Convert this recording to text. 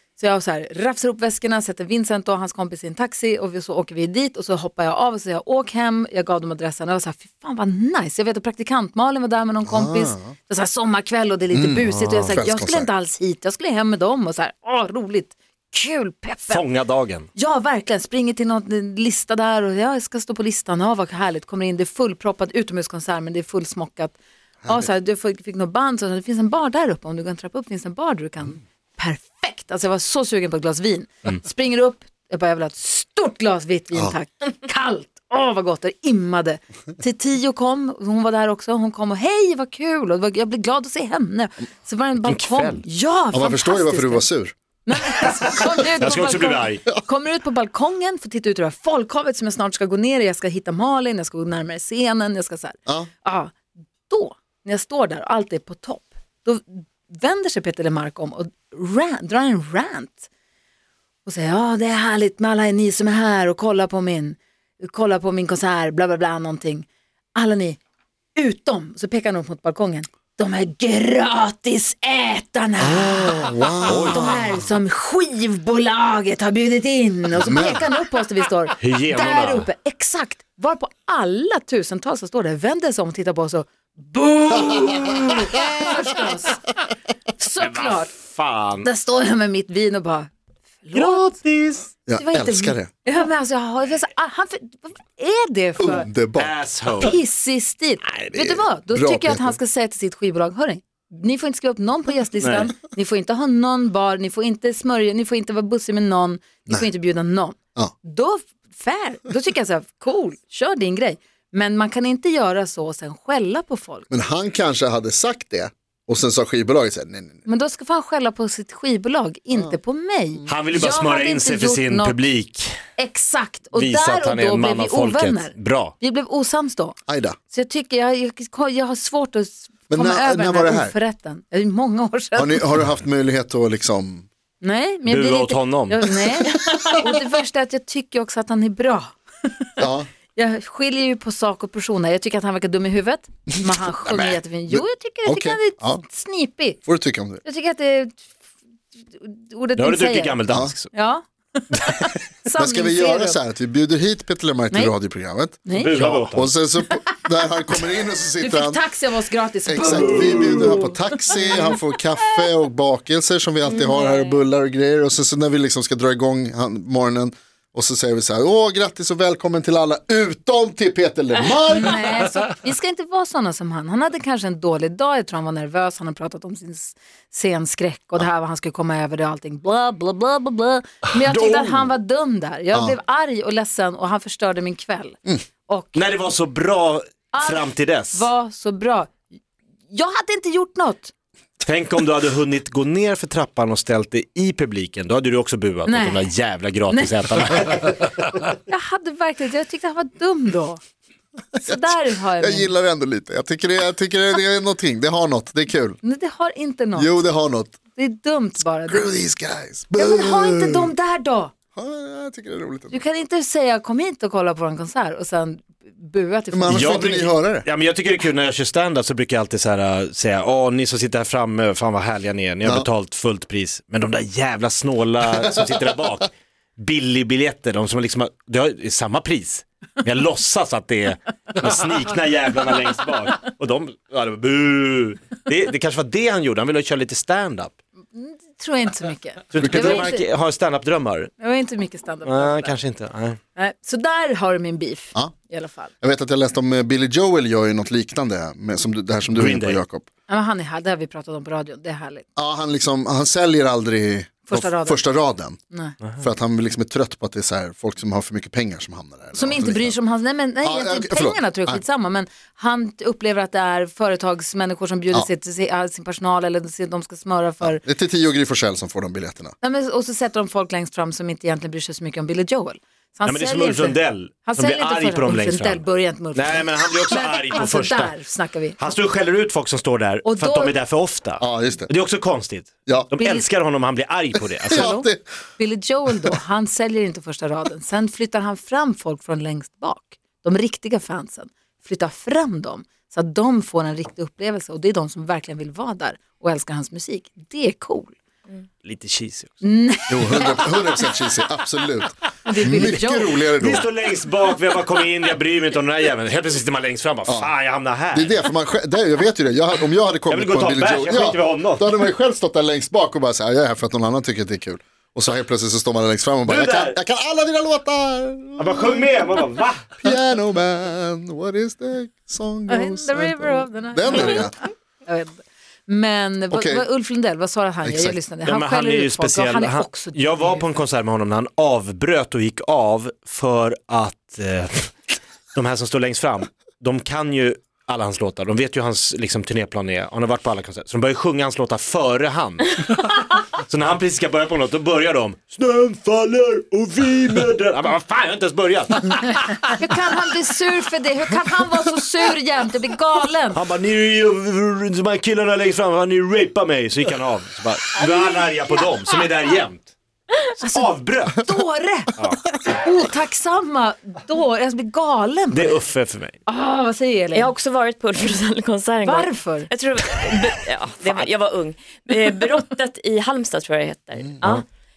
Så jag så här, rafsar upp väskorna, sätter Vincent och hans kompis i en taxi och vi- så åker vi dit och så hoppar jag av och så jag åk hem, jag gav dem adressen och jag var så här, fy fan vad nice. Jag vet att praktikant Malin var där med någon kompis, det var så här sommarkväll och det är lite busigt och jag, så här, jag skulle Kvällskonsert. inte alls hit, jag skulle hem med dem och så här, åh roligt, kul, peppen. Fånga dagen. Ja, verkligen. Springer till någon lista där och ja, jag ska stå på listan. Ja, vad härligt. Kommer in, det är fullproppat utomhuskonsert men det är fullsmockat. Ja, så här, du fick, fick något band, så det finns en bar där uppe. Om du går en trappa upp finns det en bar där du kan. Perfekt! Alltså jag var så sugen på ett glas vin. Mm. Springer upp, jag bara jag vill ha ett stort glas vitt vin tack. Kallt, åh vad gott, det immade. Till tio kom, hon var där också, hon kom och hej vad kul, och det var- jag blev glad att se henne. Så var det en balkong. kväll. Ja, Ja, man förstår ju varför du var sur. alltså, Kom ut Jag ska på också bli balkongen. Kommer ut på balkongen, får titta ut över folkhavet som jag snart ska gå ner i. Jag ska hitta Malin, jag ska gå närmare scenen. Jag ska så här. Ja. Ja, då, när jag står där och allt är på topp, då vänder sig Peter Lemark om och rant, drar en rant. Och säger, ja det är härligt med alla ni som är här och kollar på min, kollar på min konsert, bla bla bla någonting. Alla ni, utom, så pekar han upp mot balkongen, de här gratisätarna. De här som skivbolaget har bjudit in och så pekar han upp på oss där vi står. Hyenorna. Där uppe, exakt. Varpå alla tusentals som står där vänder sig om och tittar på oss och boom! Förstås. Såklart. Ah, Fan. Där står jag med mitt vin och bara, förlåt. Gratis! Det Jag var inte- älskar det. Ja, men alltså, jag har- jag vet så- ah, han för, vad är det för Underbart. Asshole. pissig stil? det Vet du är vad, då bra, tycker jag att han Peter. ska säga till sitt skivbolag, hörni, ni får inte skriva upp någon på gästlistan, ni får inte ha någon bar, ni får inte smörja, ni får inte vara bussig med någon, ni får inte bjuda någon. Ja. Då, fair, då tycker jag så här, cool, kör din grej. Men man kan inte göra så och sen skälla på folk. Men han kanske hade sagt det och sen sa skivbolaget så här, nej, nej, nej. Men då ska han skälla på sitt skivbolag, inte på mig. Mm. Han ville bara Jag smöra hade in inte sig för gjort sin något. publik. Exakt, och Visa att där och han är då en blev man av vi folket. ovänner. Bra. Vi blev osams då. Aj då. Så jag tycker, jag, jag, jag har svårt att s- Men komma när- över när den var här, det här? oförrätten. Det är många år sedan. Har, ni, har du haft möjlighet att liksom, Nej, men jag Bua blir åt lite... honom. Jag, nej, och det värsta är att jag tycker också att han är bra. ja, Jag skiljer ju på sak och person här. Jag tycker att han verkar dum i huvudet, men han sjunger jättefint. Jo, jag tycker, jag tycker Okej, han är ja. snipig. får du tycka om det. Jag tycker att det är ordet Nu har ni du druckit säger. gammeldansk. Ja. Men ska vi göra så här att vi bjuder hit Peter Lemark till Nej. radioprogrammet Nej. och sen så på- när han kommer in och så Du sitter han, fick taxi av oss gratis. exakt, vi bjuder han på taxi, han får kaffe och bakelser som vi alltid har här och bullar och grejer och sen så när vi liksom ska dra igång han, morgonen och så säger vi så här, åh grattis och välkommen till alla utom till Peter Lemark. Nej, så, vi ska inte vara sådana som han. Han hade kanske en dålig dag, jag tror han var nervös, han har pratat om sin s- scenskräck och det här vad han skulle komma över det och allting. Bla, bla, bla, bla, bla. Men jag tyckte att han var dum där. Jag blev arg och ledsen och han förstörde min kväll. Mm. Och När det var så bra fram till dess. var så bra. Jag hade inte gjort något. Tänk om du hade hunnit gå ner för trappan och ställt dig i publiken. Då hade du också buat Nej. mot de där jävla gratisätarna. Jag hade verkligen jag tyckte han var dum då. Så där har jag, Jag min- gillar det ändå lite, jag tycker det, jag tycker det är någonting, det har något, det är kul. Nej, det har inte något. Jo, det har något. Det är dumt bara. Screw these guys. Ja, men ha inte dem där då. Ja, jag tycker det är roligt. Du kan inte säga kom hit och kolla på en konsert och sen bua till Men annars Jag får inte ni blir- höra det. Ja, men jag tycker det är kul när jag kör stand-up så brukar jag alltid så här, äh, säga, åh ni som sitter här framme, fan vad härliga ni är, ni har Ja. betalt fullt pris. Men de där jävla snåla som sitter där bak, billigbiljetter, de som liksom har, det har- det är samma pris. Men jag låtsas att det är de snikna jävlarna längst bak. Och de, ja, det, var, "Bu." det, det kanske var det han gjorde, han ville köra lite stand-up. tror jag inte så mycket. Så du Det var inte inte- inte... har stand-up-drömmar? Det var inte mycket standup. Nej, kanske inte. Nej. Nej, Så där har du min beef Ja. i alla fall. Jag vet att jag läste om eh, Billy Joel gör ju något liknande, med, som du, det här som du är Green inne på Day. Jakob. Ja, men han är här, det har vi pratat om på radion, det är härligt. Ja, han, liksom, han säljer aldrig Första raden. första raden. Nej. För att han liksom är trött på att det är så här, folk som har för mycket pengar som hamnar där. Som inte bryr sig om hans, nej men nej, Ja, jag okej, tycker förlåt. pengarna tror jag är Nej. skitsamma men han upplever att det är företagsmänniskor som bjuder Ja. sitt, sin, sin personal eller sin- de ska smöra för. Det är till Tio och Gry Forssell som får de biljetterna. Nej, men, och så sätter de folk längst fram som inte egentligen bryr sig så mycket om Billy Joel. Så han Nej, men det är som säljer Ulf inte- Lundell. Han som blir säljer inte arg för på dem Ulf längst Lundell fram. börjar inte med Ulf Nej, Lundell. men han blir också Men, arg på alltså, första. där snackar vi. Han står och skäller ut folk som står där Och för att då- de är där för ofta. Ja, just det. Det är också konstigt. Ja. De Bill- älskar honom han blir arg på det. Alltså, Ja, det, Billy Joel då, han säljer inte första raden. Sen flyttar han fram folk från längst bak. De riktiga fansen. Flyttar fram dem så att de får en riktig upplevelse och det är de som verkligen vill vara där och älskar hans musik. Det är cool. Lite cheesy också. Mm. jo, 100%, 100% cheesy, absolut. Det är Billy Mycket Joel. roligare då. Vi står längst bak, vi har bara kommit in, jag bryr mig inte om den här jäveln. Helt plötsligt sitter man längst fram och bara, fan jag hamnar här. Det är det, för man själv, det, jag vet ju det. Jag, om jag hade Jag vill kommit gå och på ta en en Billy bärs, jag Joel, skiter i honom. då hade man ju själv stått där längst bak och bara så här, jag är här för att någon annan tycker att det är kul. Och så helt plötsligt så står man där längst fram och bara, Du jag kan, där! jag kan alla dina låtar! Jag bara, sjung med! Man bara, va? Piano man, what is the song goes The river of the night. Den är det ja. Jag vet inte. Men vad- Okej. vad, Ulf Lundell, vad sa han? Jag Exakt. lyssnade. Ja, Han men han skäller är ju ut folk och speciell. han är Han, också jag var på en konsert med honom när han avbröt och gick av för att eh, de här som står längst fram, de kan ju alla hans låtar, de vet ju hur hans liksom, turnéplan är, han har varit på alla konserter, så de börjar sjunga hans låtar före han. så när han precis ska börja på något, då börjar de, snön faller och vi med den. Han bara, vad fan, jag har inte ens börjat. Hur kan han bli sur för det? Hur kan han vara så sur jämt? Jag blir galen. Han bara, ni är ju, de här killarna längst fram, han ni rapar mig, så gick han av. Så bara, nu är han arga på dem som är där jämt. Alltså- Så avbröt. Dåre! Otacksamma dåre. Jag blir galen. Det är Uffe för mig. Ah, vad säger Elin? Jag har också varit på Ulf Lundell-konsert en gång. Varför? Jag, tror, b- ja, det var, jag var ung. Eh, Brottet i Halmstad tror jag det heter. Ja.